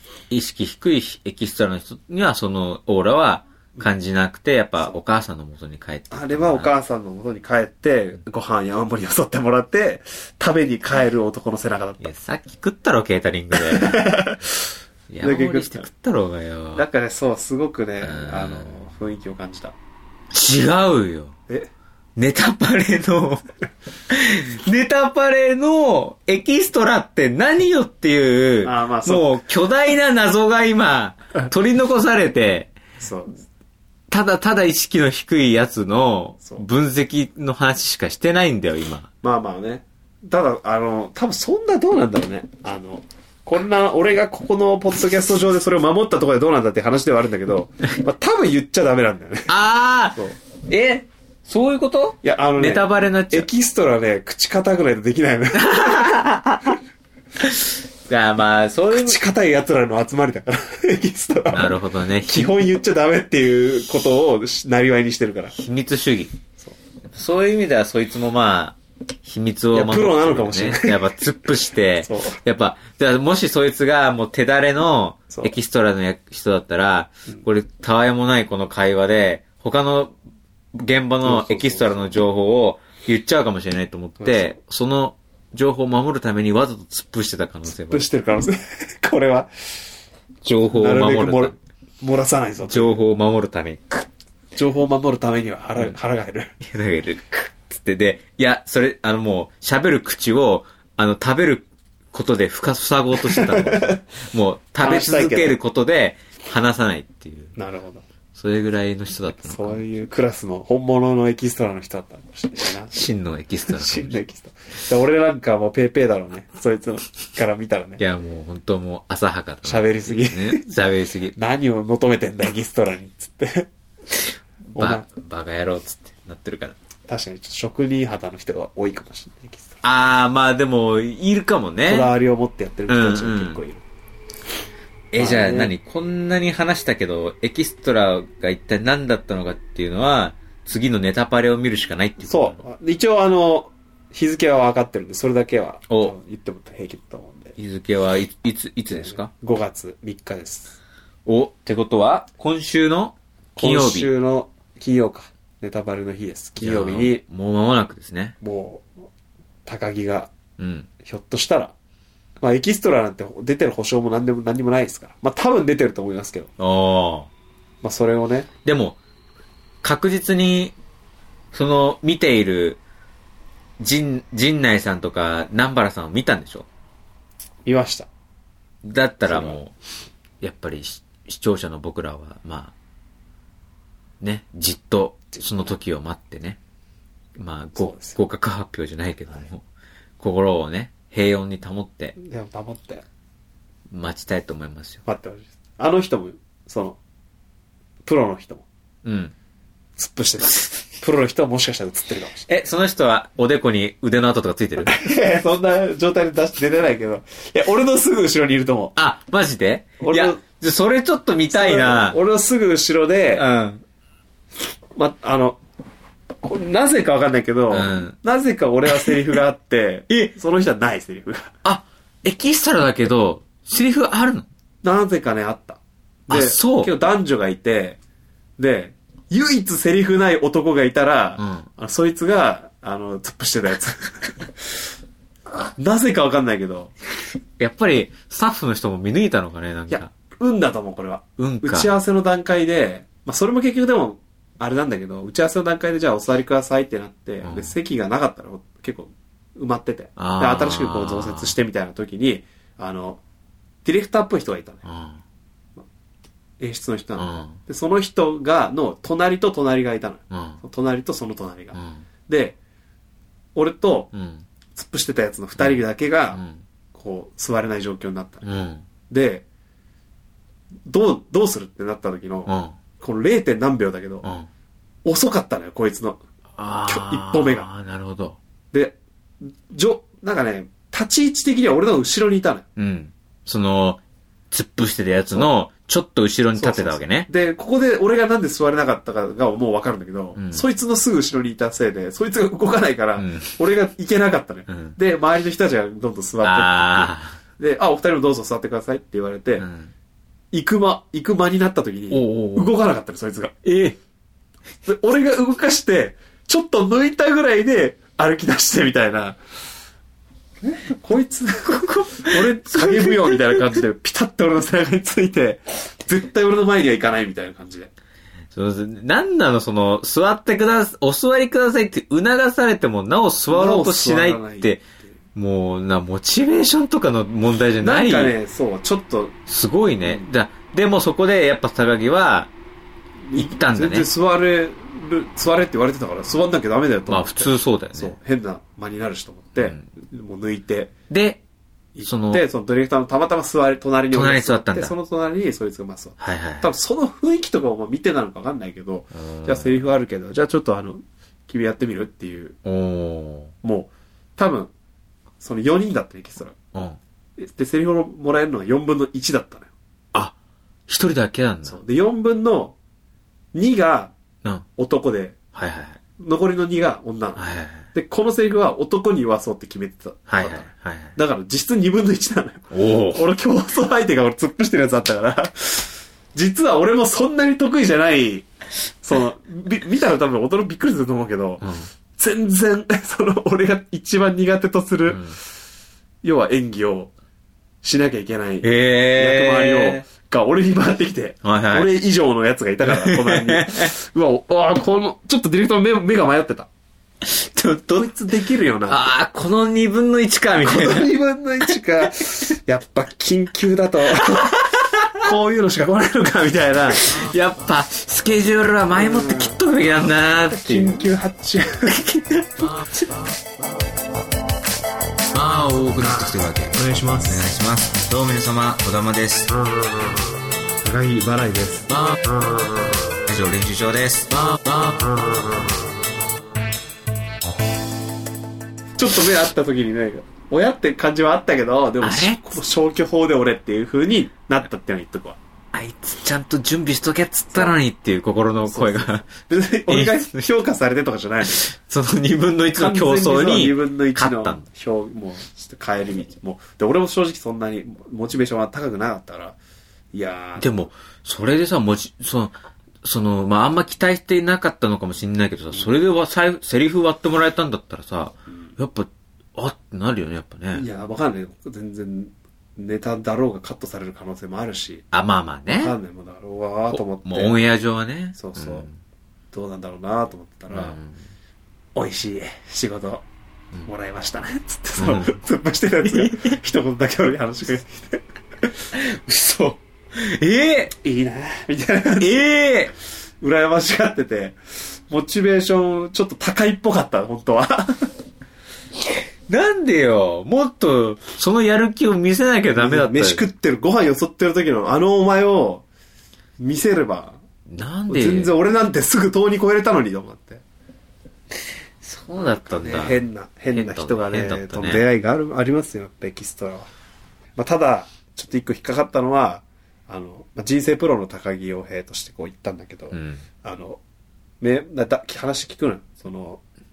意識低いエキストラの人にはそのオーラは感じなくて、やっぱお母さんの元に帰って。あれはお母さんの元に帰って、ご飯山盛りを取ってもらって、食べに帰る男の背中だっいや、さっき食ったろ、ケータリン グで。いや、だけ無理して食ったろうがよた。。だからねそう、すごくね、んあの、雰囲気を感じた。違うよ。えネタパレの、 ネタパレのエキストラって何よっていう、あーまあそうもう巨大な謎が今、取り残されて、そう。ただただ意識の低いやつのそう分析の話しかしてないんだよ、今。まあまあね。ただ、あの、多分そんなどうなんだろうね。あの、こんな、俺がここのポッドキャスト上でそれを守ったところでどうなんだって話ではあるんだ けど、まあ多分言っちゃダメなんだよね。あそうーえそういうこといや、あのね、ネタバレになっちゃエう。キストラね、口固くないとできないの よ。いや、まあ、そういう。口固い奴らの集まりだから、 エキストラは。なるほどね。 基秘本言っちゃダメっていうことをしなりわいにしてるから。い密主義そう。そういう意味では、そいつもまあ、秘密を守ってるいよやねプロなのかもしれないやっぱ、突っ伏して そう、やっぱ、じゃあもしそいつがもう手だれのそうエキストラのや人だったら、これ、たわいもないこの会話で、他の現場のエキストラの情報を言っちゃうかもしれないと思っそうそうて、その情報を守るためにわざと突っ伏してた可能性もある。してるから、 これは、情報をなるべく守漏るれ。漏らさないぞ。情報を守るために。 情報を守るためには腹,、腹が減る。いや、だけど、クッつってで、いや、それ、あのもう、喋る口を、あの、食べることで深さごうとしてた の。もう、食べ続けることで、話さないっていう。なるほど。それぐらいの人だったのかそなういうクラスの本物のエキストラの人だったかもしれないな。真のエキストラの人。真のエキストラ。で俺なんかもうペーペーだろうね。そいつのから見たらねい。や、もう、本当もう、浅はかだな喋りすぎね。喋りすぎ。何を求めてんだ、エキストラに。つって。お前ば、バカ野郎っつって、なってるから。確かにちょっと職人肌の人が多いかもしれない、エキストラ。あー、まあでも、いるかもこねだ。わりを持ってやってる人たちが結構いる。え、じゃあまあね何こんなに話したけど、エキストラが一体何だったのかっていうのは、次のネタパレを見るしかないっていうことそう。一応あの、日付は分かってるんで、それだけは、お多分言っても平気だと思うんで。日付はいいつ、いつですか ?5 月3日です。お、ってことは、今週の金曜今日。週の金曜か。ネタバレの日です。金曜日に、いやーもう間もなくですね。もう、高木が、うん。ひょっとしたら、まあエキストラなんて出てる保証も何でも何にもないですから。まあ多分出てると思いますけど。ああ。まあそれをね、でも、確実に、その、見ている、陣、陣内さんとか、南原さんを見たんでしょ見ました。だったらそもう、やっぱりし視聴者の僕らは、まあ、ね、じっとその時を待ってね、まあ、そうごですよ合格発表じゃないけども、心をね、平穏に保ってでも黙って、待ちたいと思いますよ。待ってほしいです。あの人も、その、プロの人も、うん。突っ伏してます。プロの人はもしかしたら映ってるかもしえ、その人はおでこに腕の跡とかつ いてるれない。いやそんな状態で出して出てないけど。いや、俺のすぐ後ろにいると思う。あ、マジでい俺のや、じゃそれちょっと見たいな俺のすぐ後ろで、うん。ま、あの、こなぜかわかんないけど、うんなぜか俺はセリフがあって、 えその人はないセリフが。あ、エキストラだけど、セリフあるのなぜかね、あった。で、あそうけど男女がいて、で、唯一セリフない男がいたら、うんあのそいつが、あの、突っ伏してたやつ。なぜかわかんないけど、やっぱり、スタッフの人も見抜いたのかねなんいやか。、運だと思う、これは。うんか。打ち合わせの段階で、まあ、それも結局でも、あれなんだけど、打ち合わせの段階でじゃあお座りくださいってなって、うんで、席がなかったら結構埋まってて、で、あー新しくこう増設してみたいな時に、あの、ディレクターっぽい人がいたね。うん。演出の人うなの。ん。で、その人が、の、隣と隣がいたのよ。うん。隣とその隣が。うん。で、俺と、うん。突っ伏してたやつの二人だけが、うんこう、座れない状況になった。うん。で、どう、どうするってなった時うの、ん。この 0. 点何秒だけどう、ん。遅かったのよ、こいつの。あ今あ。日一歩目がああ、なるほど。で、じょ、なんかね、立ち位置的には俺の後ろにいたのよ。うん。その、突っ伏してたやつの、ちょっと後ろに立ってたわけね。で、ここで俺がなんで座れなかったかがもうわかるんだけど、うんそいつのすぐ後ろにいたせいで、そいつが動かないから、うん俺が行けなかったのよ。うんで、周りの人たちがどんどん座ってってあで、あ、お二人もどうぞ座ってくださいって言われて、あ。うん。行く間、行く間になった時おに、うおうおう動かなかったの、そいつが。ええ。で俺が動かして、ちょっと抜いたぐらいで歩き出してみたいな。こいつ、俺、影舞踊みたいな感じで、ピタッと俺の背中について、絶対俺の前には行かないみたいな感じで。そうですなんなのその、座ってくださ、お座りくださいって促されても、なお座ろうとしないって、もうな、モチベーションとかの問題じゃななんい。かね、そう、ちょっと、すごいねう。んだでもそこで、やっぱ高木は、行ったんだ全ね然。座れる、座れって言われてたから、座んなきゃダメだよとま思あって。普通そうだよそうね。、変な間になるしと思って、もう抜いて、で、行そのって、そのディレクターのたまたま座り、隣に隣に座ったんだでその隣にそいつがまあ座って。はいはい。多分その雰囲気とかをまあ見てなのかわかんないけど、うんじゃあセリフあるけど、じゃあちょっとあの、君やってみるっていう、おーもう、多分、その4人だったエキストラ。うん。でで、セリフをもらえるのが4分の1だったのよ。あ、一人だけなんだ。そう。で、4分の2がうん。はい男で、はいはい。残りの2が女なの。はいはいで、このセリフは男に言わそうって決めてた。はい。はいだはっいたのはいだから実質2分の1なのよ。はい。おー俺競争相手が俺突っ伏してるやつだったから、 実は俺もそんなに得意じゃない、その、び見たら多分大人びっくりすると思うけど、全然、 その、俺が一番苦手とすうる、ん。うん要は演技をしなきゃいけない役え回りを、え。が俺に回ってきて、はいはい俺以上のやつがいたから、隣に。 うわ、うわこの、ちょっとディレクターの目目が迷ってた。ちょっことい、つできるよな。ああ、この二分の一か、みたいな。 2分の1か、やっぱ緊急だと、こういうのしか来ないのか、みたいな。やっぱ、スケジュールは前もって切っとくべきなんだなーっていう。緊急発注。まあ、多くなってきてるわけ。お願いしまお願い。します。どうも皆様、小玉です。高木払いです。以上、練習場です。ちょっと目あった時にね、親って感じはあったけど、でもあれ、こう消去法で俺っていう風になったっていうのは言っとくわ。 あいつちゃんと準備しとけっつったのにっていう心の声が、別に俺が評価されてとかじゃないの。その2分の1の競争2に、分の1勝ったのんだ票、もう、ちょっと帰り道。もう、で、俺も正直そんなに、モチベーションは高くなかったから、いやー、でも、それでさ、もち、その、その、まあ、あんま期待してなかったのかもしんないけどさ、それではさいセリフ割ってもらえたんだったらさ、やっぱ、あってなるよね、やっぱいね。や、わかんないよ。全然、ネタだろうがカットされる可能性もあるし、あ、まあまあわかね。んないもんだろうわーと思って、もうオンエア上はね。そうそう、んどうなんだろうなーと思ってたら、うん美味しい仕事もらいましたね、つってそうんの、突っ走ってたやつ が、一言だけ俺に話してく嘘。えれて、いいなーみたいなえ、ええ羨ましがってて、モチベーションちょっと高いっぽかった、本当は。なんでよもっと、そのやる気を見せなきゃダメだったよ飯食ってる、ご飯よそってる時のあのお前を見せれば、なんで全然俺なんてすぐ遠に越えれたのにと思って。そうだったんねだ。変な、変な人がね、変だったとねの出会いがある、ありますよ、やっぱエキストラは。まあ、ただ、ちょっと一個引っかかったのは、あの、まあ、人生プロの高木洋平としてこう言ったんだけど、うん。あの、め、だ、だ話聞くのよその、